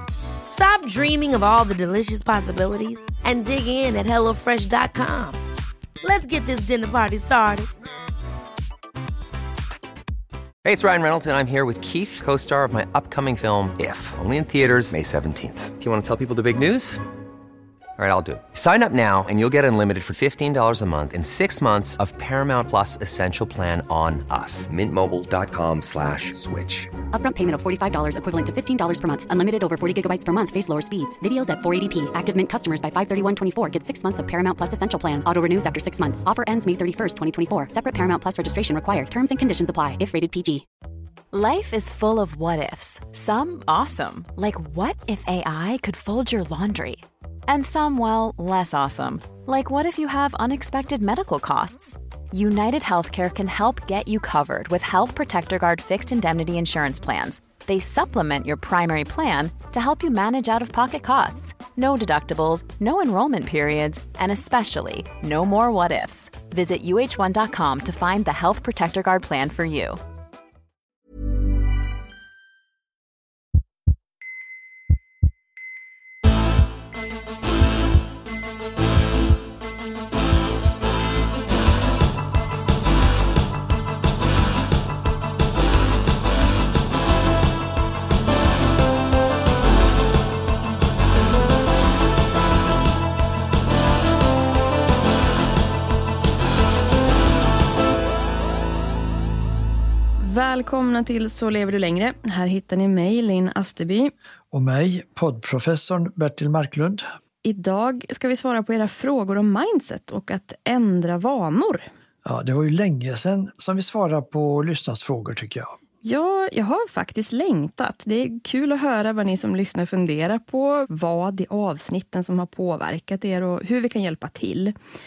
Stop dreaming of all the delicious possibilities and dig in at HelloFresh.com. Let's get this dinner party started. Hey, it's Ryan Reynolds, and I'm here with Keith, co star of my upcoming film, If, only in theaters, May 17th. Do you want to tell people the big news? All right, I'll do it. Sign up now and you'll get unlimited for $15 a month in six months of Paramount Plus Essential Plan on us. Mintmobile.com slash switch. Upfront payment of $45 equivalent to $15 per month. Unlimited over 40 gigabytes per month. Face lower speeds. Videos at 480p. Active Mint customers by 531.24 get six months of Paramount Plus Essential Plan. Auto renews after six months. Offer ends May 31st, 2024. Separate Paramount Plus registration required. Terms and conditions apply if rated PG. Life is full of what ifs. Some awesome. Like what if AI could fold your laundry? And some, well, less awesome. Like what if you have unexpected medical costs? United Healthcare can help get you covered with Health Protector Guard fixed indemnity insurance plans. They supplement your primary plan to help you manage out of pocket costs. No deductibles, no enrollment periods, and especially no more what ifs. Visit uh1.com to find the Health Protector Guard plan for you. Välkomna till Så lever du längre. Här hittar ni mig, Linn Asterby. Och mig, poddprofessorn Bertil Marklund. Idag ska vi svara på era frågor om mindset och att ändra vanor. Ja, det var ju länge sedan som vi svarade på lyssnarsfrågor tycker jag. Ja, jag har faktiskt längtat. Det är kul att höra vad ni som lyssnar funderar på, vad i avsnitten som har påverkat er och hur vi kan hjälpa till.